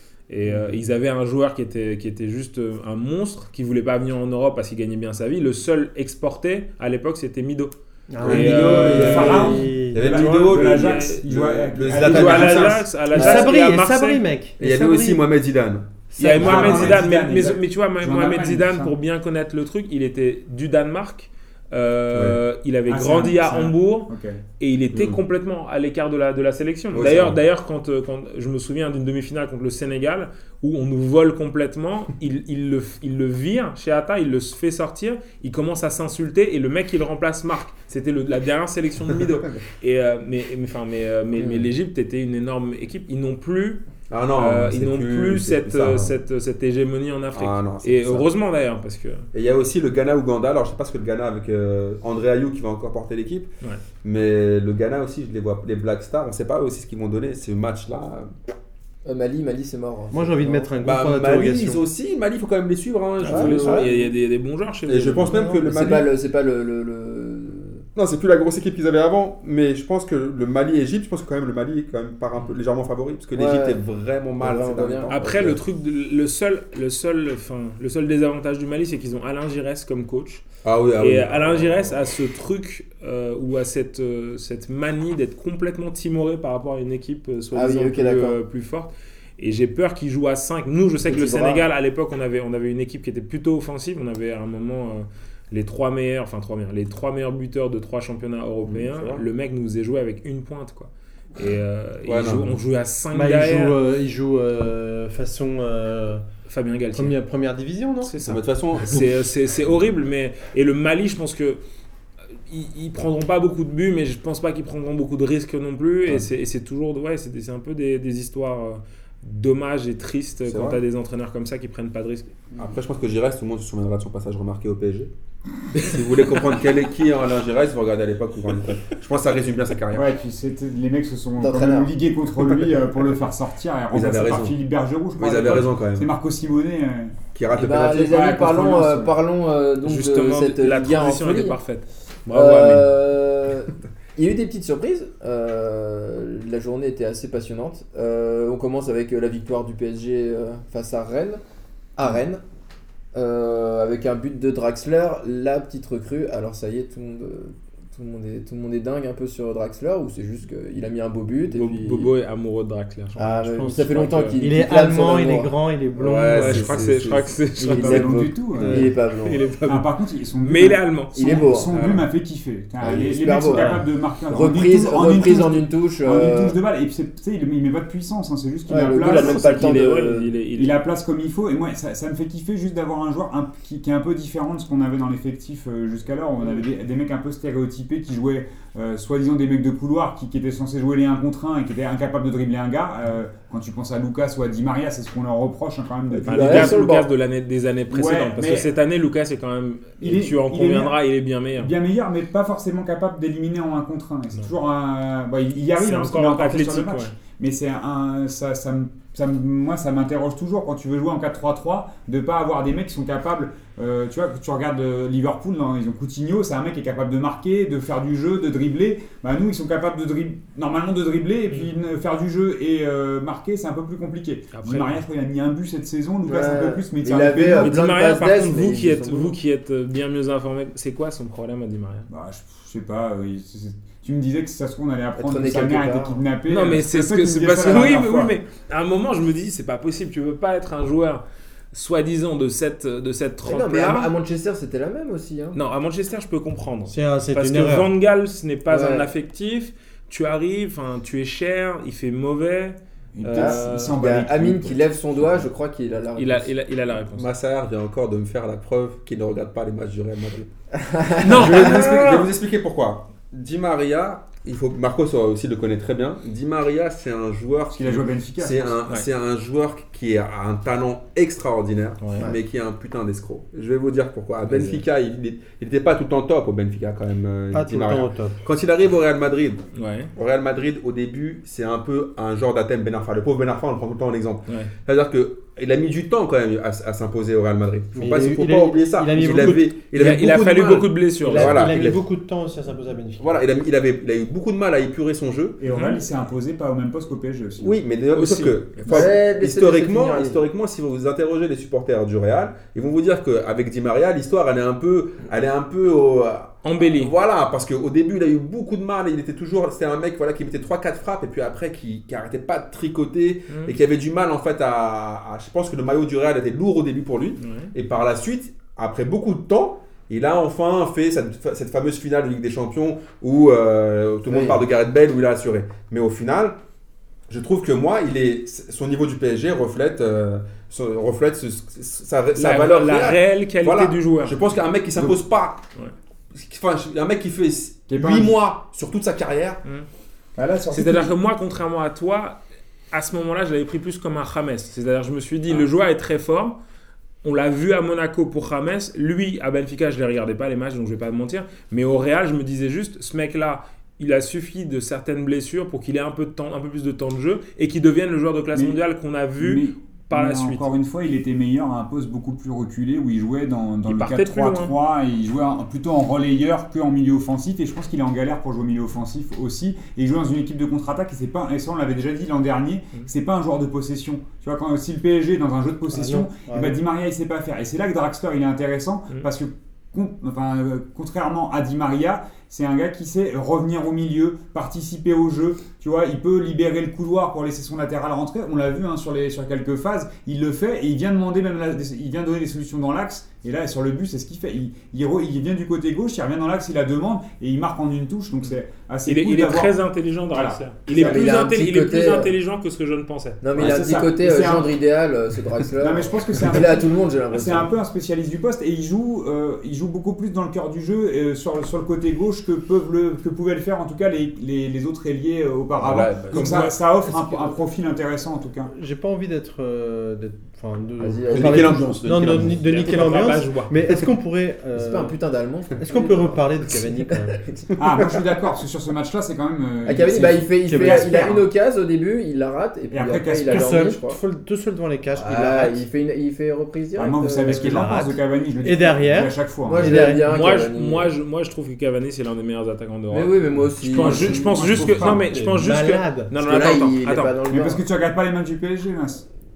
Et euh, ils avaient un joueur qui était, qui était juste euh, un monstre, qui voulait pas venir en Europe parce qu'il gagnait bien sa vie. Le seul exporté à l'époque, c'était Mido. Ah, Et, oui, euh, il y avait- Pharaon. Il y avait De la- Mido, de le- l'Ajax, le- il jouait- le il Zlatan Il jouait jouait à Ibrahimovic. l'Ajax, à Et l'Ajax, Sabri, et à et Marseille. Sabri, mec. Et il y avait Sabri. aussi Mohamed Zidane. Il y avait Sabri, Mohamed Mohamed Zidane, mais, Zidane, mais- exact. mais tu vois, J'en Mohamed ai pas Zidane, mis ça. pour bien connaître le truc, il était du Danemark. Euh, Il avait Ah, c'est grandi un- à c'est un- Hambourg Ok. et il était Mm. complètement à l'écart de la, de la sélection. Oui, c'est d'ailleurs, vrai. d'ailleurs quand, euh, quand je me souviens d'une demi-finale contre le Sénégal où on nous vole complètement, il, il, le, il le vire chez Atta, il le fait sortir, il commence à s'insulter et le mec il remplace Marc. C'était le- la dernière sélection de Mido. et, euh, mais mais, enfin, mais, euh, mais, mais l'Égypte était une énorme équipe. Ils n'ont plus, Ah non, euh, c'est ils n'ont plus, c'est cette, ça. hein. euh, cette, cette hégémonie en Afrique. Ah non, c'est et plus ça. heureusement d'ailleurs parce que Et il y a aussi le Ghana-Ouganda. Alors, je sais pas ce que le Ghana avec euh, André Ayou qui va encore porter l'équipe. Ouais. Mais le Ghana aussi, je les vois, les Black Stars, on sait pas aussi ce qu'ils vont donner. Ce match-là. Euh, Mali, Mali, c'est mort. Moi j'ai envie de mettre un gros Bah, point Mali, ils d'interrogation. ont aussi. Mali, il faut quand même les suivre. hein. il Je Ah, trouve. oui, y a- ouais. il y, a des- des bons joueurs chez Et je eux. pense même que le C'est Mali. pas le, c'est pas le, le, le- Non, c'est plus la grosse équipe qu'ils avaient avant. Mais je pense que le Mali-Égypte, je pense que quand même le Mali est quand même par un peu légèrement favori. Parce que l'Égypte Ouais. est vraiment mal. Ouais, ces on derniers revient. Ah, temps. Après, Donc, le truc, de- le seul, le seul, enfin, le seul désavantage du Mali, c'est qu'ils ont Alain Giresse comme coach. Ah oui, ah oui. Et euh, Alain Giresse a ce truc euh, ou a cette, euh, cette manie d'être complètement timoré par rapport à une équipe euh, soi-disant Ah oui, ok, plus, d'accord. euh, plus forte. Et j'ai peur qu'ils jouent à 5. Nous, je sais que Petit le bras. Sénégal, à l'époque, on avait, on avait une équipe qui était plutôt offensive. On avait à un moment euh, les trois meilleurs, enfin trois meilleurs, les trois meilleurs buteurs de trois championnats européens. c'est vrai. le mec nous faisait jouer avec une pointe, quoi. Et, euh, et Ouais, il non, joue- mais- on jouait à 5 Bah, il derrière. joue, euh, il joue euh, façon euh, Bah, Fabien Galtier. première, première division, non C'est Mais ça. De toute façon, C'est- euh, C'est c'est horrible, mais. Et le Mali, je pense que. euh, Ils, ils prendront pas beaucoup de buts, mais je pense pas qu'ils prendront beaucoup de risques non plus. Et c'est- Et c'est toujours. Ouais, c'est des- c'est un peu des, des histoires euh, dommages et tristes C'est quand vrai. t'as des entraîneurs comme ça qui prennent pas de risques. après, je pense que Giresse, tout le monde se souviendra de son passage remarqué au PSG. si vous voulez comprendre quel est qui en Alain Giresse, vous regardez à l'époque. vous vous rendez compte. Je pense que ça résume bien sa carrière. Ouais, et puis c'était- les mecs se sont quand D'entraîneur. même ligués contre lui euh, pour le faire sortir et remplacer avaient par raison. Philippe Bergerou, je crois. Mais ils à avaient l'époque. raison quand C'est même. Marco Simonet. euh, Qui rate Eh le ben, penalty. les amis, Ouais, parlons, contre euh, Lens, parlons euh, donc de Justement, cette la Ligue 1 en transition était folie. parfaite. Bravo, Amine. Euh, Il y a eu des petites surprises. euh, la journée était assez passionnante. Euh, on commence avec euh, la victoire du PSG euh, face à Rennes. À Mm. Rennes. euh, avec un but de Draxler, la petite recrue. Alors ça y est, tout le monde, euh, tout le monde, est, tout le monde est dingue un peu sur Draxler ou c'est juste qu'il a mis un beau but et Bo- puis- Bobo est amoureux de Draxler. je crois. Ah, Je mais pense- ça je fait crois longtemps que- qu'il Il est clame son allemand, il est amour. grand, il est blond. Ouais, Ah, Ouais, je c'est- crois que c'est- c'est. je crois que c'est- je Il crois est que pas beau. bon du tout. euh. Il est pas blanc. c'est- Il est pas Ah, bon. par contre, ils sont Mais il est allemand. Son- Il est beau, hein. Son Ah but ouais. m'a fait kiffer. Putain, Ah, il est les les super mecs sont beau, ouais. capables de marquer en une Reprise, touche- reprise en touche- une touche. en une euh, touche de balle. Et puis, c'est- tu sais, il il met pas de puissance, hein, c'est juste qu'il Ouais, a le goal a place. même pas le temps Il est- de- ouais, il est- il- Il a place comme il faut et moi ça, ça me fait kiffer juste d'avoir un joueur un- qui, qui est un peu différent de ce qu'on avait dans l'effectif euh, jusqu'alors. On avait des, des mecs un peu stéréotypés qui jouaient euh, soi-disant des mecs de couloir qui, qui étaient censés jouer les 1 contre 1 et qui étaient incapables de dribbler un gars. Euh, quand tu penses à Lucas ou à Di Maria, c'est ce qu'on leur reproche hein, quand même. Et De, puis Enfin, Bah, Lucas, sur le Lucas banc. de l'année des années précédentes. parce que mais- cette année, Lucas est quand même. Il est- tu en il est conviendras, il est bien meilleur. bien meilleur, mais pas forcément capable d'éliminer en 1 contre 1. Et C'est Non. toujours un. bon, il il y arrive C'est hein, parce encore qu'il est un peu fait sur le athlétique. match. ouais. Mais c'est un, ça, ça, me- ça me- moi, ça m'interroge toujours quand tu veux jouer en 4-3-3, de pas avoir des mecs qui sont capables. euh, tu vois, que tu regardes euh, Liverpool, non, ils ont Coutinho, c'est un mec qui est capable de marquer, de faire du jeu, de dribbler. Bah, nous, ils sont capables de dribbler, normalement de dribbler et puis Mm. ne- faire du jeu et euh, marquer, c'est un peu plus compliqué. Après- Di Maria, je crois, il a mis un but cette saison, Lucas Ouais. un peu plus, mais Il tire avait, les pénaux. euh, Mais Plein Di de Maria, passes par d'Est, contre, mais vous qui, ils êtes, sont bons. vous qui êtes bien mieux informé, c'est quoi son problème à Di Maria Bah, je, je sais pas, euh, il- c'est- c'est- tu me disais que si ça se trouve, on allait apprendre né que sa quelque mère était part. kidnappée. Non, Euh, mais c'est ce toi que qui me c'est disais parce ça que la oui, dernière mais, oui, fois. mais à un moment, je me dis, c'est pas possible. Tu veux pas être un joueur soi-disant de cette de cette Mais non, mais à, à trempe-là. Manchester, c'était la même aussi. Hein. Non, à Manchester, je peux comprendre. C'est un- c'est Parce une que erreur. Van Gaal, ce n'est pas Ouais. un affectif. Tu arrives, enfin, tu es cher, il fait mauvais. Il Euh, passe, bah, il s'en Il y bat a les couilles, Amine quoi. qui lève son doigt, je crois qu'il a la Il a, réponse. il a, il a la réponse. Massard vient encore de me faire la preuve qu'il ne regarde pas les matchs du Real Madrid. Non, Je vais, vous expliquer, je vais vous expliquer pourquoi. Di Maria, il faut, Marco ça aussi le connaît très bien. Di Maria, c'est un joueur Parce qu'il a joué à Benfica. C'est un, Ouais. c'est un joueur qui a un talent extraordinaire, Ouais. mais qui est un putain d'escroc. Je vais vous dire pourquoi. À Benfica, il n'était pas tout le temps top au Benfica quand même. euh, Pas Di tout le Maria. temps au top. Quand il arrive au Real Madrid, Ouais, au Real Madrid, au début, c'est un peu un genre d'athème Ben Arfa. Le pauvre Ben Arfa, on le prend tout le temps en exemple. ouais. C'est-à-dire que il a mis du temps quand même à, s- à s'imposer au Real Madrid. Faut Mais pas, il a- faut il pas a- oublier ça. il a mis beaucoup avait, il Il a, avait il a beaucoup de fallu mal. beaucoup de blessures. Il a, là. Voilà, il a il mis a- beaucoup de temps aussi à s'imposer à Benfica. Voilà, il a, il avait, il a eu beaucoup de mal à épurer son jeu. Et Mmh. Aurel, il s'est imposé pas au même poste qu'au PSG aussi. Oui, mais d'ailleurs, Aussi. sauf que Ouais, laissez- laissez historiquement, finir, allez. historiquement, si vous interrogez les supporters du Real, ils vont vous dire qu'avec Di Maria, l'histoire, elle est un peu, elle est un peu au- Embelli. voilà, parce qu'au début, il a eu beaucoup de mal. Il était toujours, c'était un mec, voilà, qui mettait 3-4 frappes et puis après, qui, qui arrêtait pas de tricoter Mhm. et qui avait du mal en fait à, à- je pense que le maillot du Real était lourd au début pour lui. Ouais. Et par la suite, après beaucoup de temps, il a enfin fait cette, cette fameuse finale de Ligue des Champions où euh, tout le monde Oui. parle de Gareth Bale, où il a assuré. Mais au final, je trouve que moi, il est, son niveau du PSG reflète, euh, son- reflète ce- sa, sa la, valeur la réelle. réelle qualité Voilà. du joueur. Je pense qu'un mec qui s'impose pas, Ouais. enfin, un mec qui fait est 8 pas un- mois sur toute sa carrière, Ah, là, surtout- C'est-à-dire que moi, contrairement à toi, à ce moment-là, je l'avais pris plus comme un James. C'est-à-dire, je me suis dit, le joueur est très fort. On l'a vu à Monaco pour James. Lui, à Benfica, je ne les regardais pas les matchs, donc je ne vais pas mentir. Mais au Real, je me disais juste, ce mec-là, il a suffi de certaines blessures pour qu'il ait un peu, de temps, un peu plus de temps de jeu et qu'il devienne le joueur de classe Mais- mondiale qu'on a vu Mais- par la mais suite. Encore une fois, il était meilleur à un poste beaucoup plus reculé où il jouait dans, dans Il le partait plus 4-3-3 et il jouait en- plutôt en relayeur qu'en milieu offensif. Et je pense qu'il est en galère pour jouer au milieu offensif aussi. Et il jouait dans une équipe de contre-attaque et c'est pas, et ça on l'avait déjà dit l'an dernier, Mmh. c'est pas un joueur de possession. Tu vois, quand, si le PSG est dans un jeu de possession, Ah non. et bah, Di Maria il sait pas faire. Et c'est là que Draxler il est intéressant Mhm. parce que con- enfin, euh, contrairement à Di Maria, C'est un gars qui sait revenir au milieu, participer au jeu. Tu vois, il peut libérer le couloir pour laisser son latéral rentrer. On l'a vu hein, sur, les, sur quelques phases. Il le fait et il vient demander même, la- il vient donner des solutions dans l'axe. Et là, sur le but, c'est ce qu'il fait. Il, il re- il vient du côté gauche, il revient dans l'axe, il la demande et il marque en une touche. Donc c'est assez Il est, cool il est d'avoir- très intelligent dans Voilà. l'axe. Il est, Ça, plus, il a un intelli- petit il est côté, plus euh, intelligent que ce que je ne pensais. Non, mais Ouais, il a un c'est petit ça. côté Mais euh, c'est un- gendre idéal, euh, ce Draxler. Non mais je pense que c'est un Il est à tout le monde, j'ai C'est un l'impression. peu un spécialiste du poste et il joue, euh, il joue beaucoup plus dans le cœur du jeu euh, sur, le, sur le côté gauche que, peuvent le, que pouvaient le faire en tout cas les, les, les autres ailiers euh, auparavant. Ouais, bah, Donc comme ça, quoi- ça offre un, Est-ce que- un profil intéressant en tout cas. J'ai pas envie d'être. euh, d'être- Enfin, de. Vas-y, on de parlait niquer tout- l'ambiance, de Non, niquer de, l'ambiance. de niquer l'ambiance. Mais est-ce qu'on pourrait. euh, C'est pas un putain d'allemand. Est-ce qu'on peut reparler de Cavani quand même Ah moi je suis d'accord parce que sur ce match là c'est quand même... euh, Ah, Cavani, c'est- bah, il, fait, il, c'est fait- Casper, il a hein. une occasion au début, il la rate, et puis après, après, il Casper a Tout dormi, seul, je crois. tout- tout seul devant les cages. il Ah, arrête. il, fait une, il fait reprise Ah, directe. moi vous savez ce que euh, qu'il j'en la pense de rate. Cavani, je le dis Et derrière- à chaque fois. hein. Moi, je Moi, l'aime bien. Moi je, Cavani. moi, je, moi, je trouve que Cavani, c'est l'un des meilleurs attaquants d'Europe. Mais oui, mais moi aussi. Je pense, ju- je pense Moi, je juste trouve que. pas. Non, mais je pense juste Malade. que. Non, Parce non, que là, attends, il est attends. pas dans le Mais bain. parce que tu regardes pas les matchs du PSG, mince.